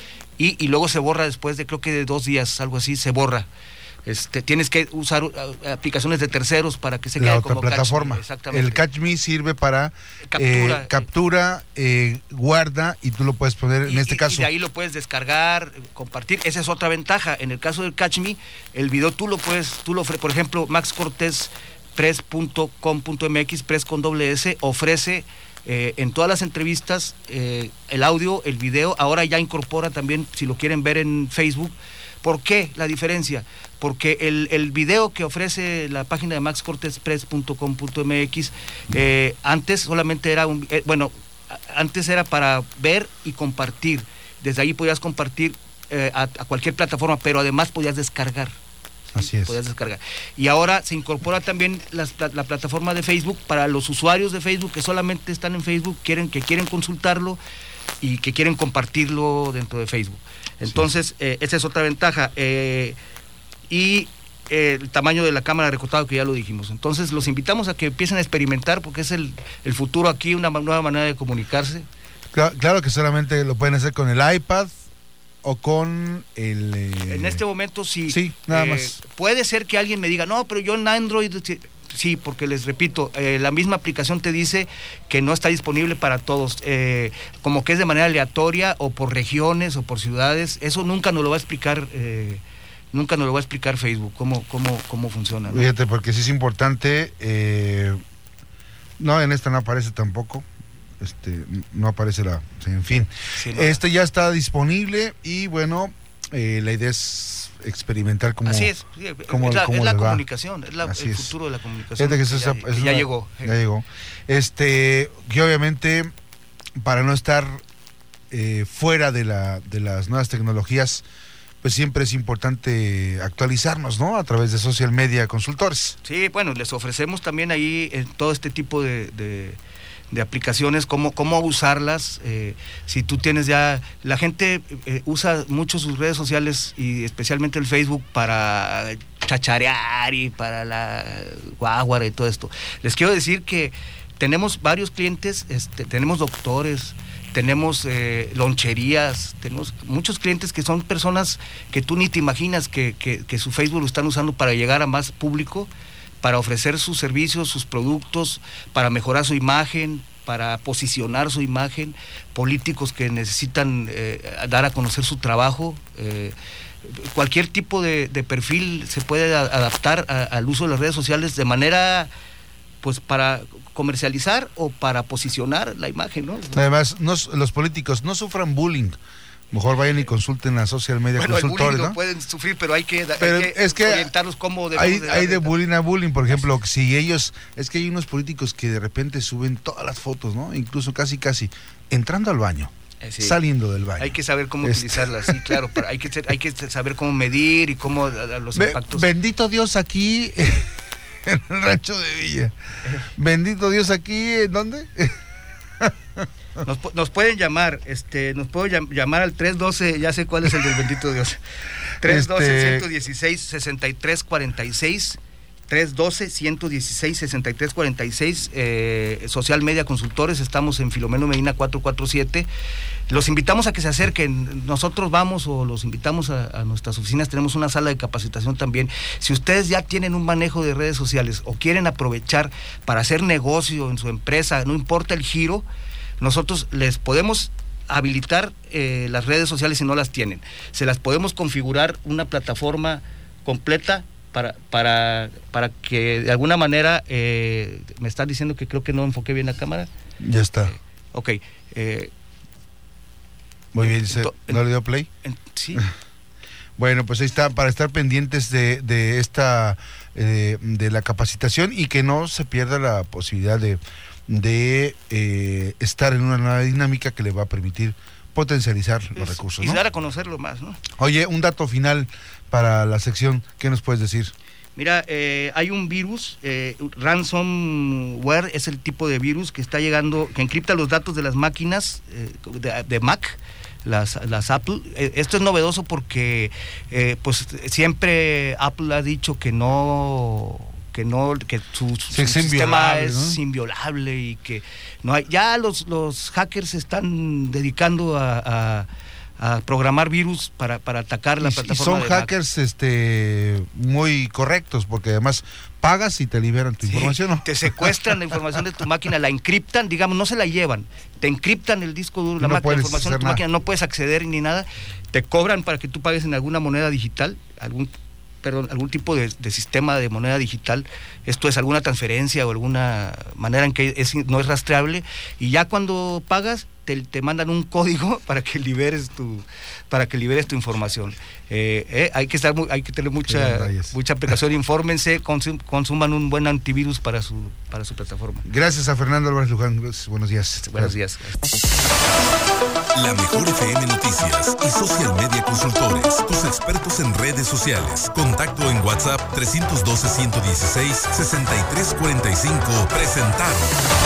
y, y luego se borra después de creo que de dos días, algo así, se borra. Este, tienes que usar uh, aplicaciones de terceros para que se la quede otra como Catch plataforma. Exactamente. El Catch Me sirve para Captura. eh, captura, eh, guarda y tú lo puedes poner en este y- caso. Y de ahí lo puedes descargar, eh, compartir. Esa es otra ventaja. En el caso del Catch Me, el video tú lo puedes, tú lo por ejemplo, Max Cortés press.com.mx, press con doble S, ofrece eh, en todas las entrevistas eh, el audio, el video, ahora ya incorpora también, si lo quieren ver en Facebook. ¿Por qué la diferencia? Porque el, el video que ofrece la página de maxcortespress.com.mx eh, antes solamente era un, eh, bueno, antes era para ver y compartir. Desde ahí podías compartir eh, a cualquier plataforma, pero además podías descargar. Así es. Podías descargar. Y ahora se incorpora también pla- la, plataforma de Facebook para los usuarios de Facebook que solamente están en Facebook, quieren, que quieren consultarlo y que quieren compartirlo dentro de Facebook. Entonces, eh, esa es otra ventaja. Eh, y eh, el tamaño de la cámara de recortado que ya lo dijimos. Entonces, los invitamos a que empiecen a experimentar porque es el, el futuro aquí, una nueva manera de comunicarse. Cla- Claro que solamente lo pueden hacer con el iPad o con el... eh, En este momento sí. Sí, nada Eh, más. Puede ser que alguien me diga, no, pero yo en Android. sí", porque les repito, eh, la misma aplicación te dice que no está disponible para todos, eh, como que es de manera aleatoria o por regiones o por ciudades. Eso nunca nos lo va a explicar, eh, nunca nos lo va a explicar Facebook cómo cómo cómo funciona. ¿no? Fíjate, porque sí es importante. eh, no, en esta no aparece tampoco. Este, no aparece la. en fin. Sí, no. Este ya está disponible y bueno, eh, la idea es experimentar como. Así es, sí, cómo- es la, cómo es la comunicación, es la- el es. futuro de la comunicación. Que ya, es que ya una- llegó. Ya llegó. Este, que obviamente, para no estar eh, fuera de, la, de las nuevas tecnologías, pues siempre es importante actualizarnos, ¿no? A través de social media consultores. Sí, bueno, les ofrecemos también ahí eh, todo este tipo de, de- de aplicaciones, cómo, cómo usarlas. eh, si tú tienes ya, la gente eh, usa mucho sus redes sociales y especialmente el Facebook para chacharear y para la guaguara y todo esto. Les quiero decir que tenemos varios clientes, este, tenemos doctores, tenemos eh, loncherías, tenemos muchos clientes que son personas que tú ni te imaginas que- que su Facebook lo están usando para llegar a más público, para ofrecer sus servicios, sus productos, para mejorar su imagen, para posicionar su imagen, políticos que necesitan eh, dar a conocer su trabajo. eh, cualquier tipo de, perfil se puede adaptar a- al uso de las redes sociales de manera pues para comercializar o para posicionar la imagen, ¿no? Además, los políticos no sufran bullying. Mejor vayan y consulten a social media Bueno, el bullying consultores, lo ¿no? pueden sufrir, pero hay que, hay Pero que es que orientarlos cómo Hay, de hay de bullying a bullying, por ejemplo, si ellos, es que hay unos políticos que de repente suben todas las fotos, ¿no? Incluso casi, casi, entrando al baño, Eh, sí. saliendo del baño. Hay que saber cómo Este- utilizarlas, sí, claro, pero hay que ser- hay que saber cómo medir y cómo los impactos. bendito Dios aquí en el rancho de Villa. Bendito Dios aquí, ¿en dónde? Nos, nos pueden llamar, este, nos pueden llam- llamar al 312, ya sé cuál es el del bendito Dios. 312 116 63 46 312 116 63 46 eh, Social Media Consultores, estamos en Filomeno Medina 447. Los invitamos a que se acerquen. Nosotros vamos o los invitamos a, a nuestras oficinas. Tenemos una sala de capacitación también. Si ustedes ya tienen un manejo de redes sociales o quieren aprovechar para hacer negocio en su empresa, no importa el giro, nosotros les podemos habilitar eh, las redes sociales si no las tienen. Se las podemos configurar una plataforma completa para, para, para que de alguna manera, eh, me están diciendo que creo que no enfoqué bien la cámara. Ya está. Ok, eh, Muy bien, to- ¿no le dio play? sí, Bueno, pues ahí está, para estar pendientes de, de esta, eh, de la capacitación y que no se pierda la posibilidad de, de eh, estar en una nueva dinámica que le va a permitir potencializar los recursos. Y ¿no? dar a conocerlo más, ¿no? Oye, un dato final para la sección, ¿qué nos puedes decir? Mira, eh, hay un virus, eh, ransomware es el tipo de virus que está llegando, que encripta los datos de las máquinas eh, de, de Mac, las, las Apple. Eh, esto es novedoso porque eh, pues siempre Apple ha dicho que no que no que su, su Sí, es sistema inviolable, es ¿no? inviolable y que no hay ya los los hackers se están dedicando a, a- a programar virus para, para atacar la Y- y, plataforma son de Mac. hackers este muy correctos porque además pagas y te liberan tu Sí, información. ¿no? Te secuestran la información de tu máquina, la encriptan, digamos, no se la llevan, te encriptan el disco duro, la, No máquina, la información de tu nada. máquina, no puedes acceder ni nada, te cobran para que tú pagues en alguna moneda digital, algún perdón, algún tipo de, de sistema de moneda digital, esto es alguna transferencia o alguna manera en que es, no es rastreable, y ya cuando pagas te, te mandan un código para que liberes tu para que liberes tu información. Eh, eh, hay que estar hay que tener mucha mucha precaución, infórmense, consum- consuman un buen antivirus para su para su plataforma. Gracias a Fernando Álvarez Luján. Buenos días. Buenos días. La mejor FM Noticias y Social Contacto en WhatsApp 312-116-6345. Presentaron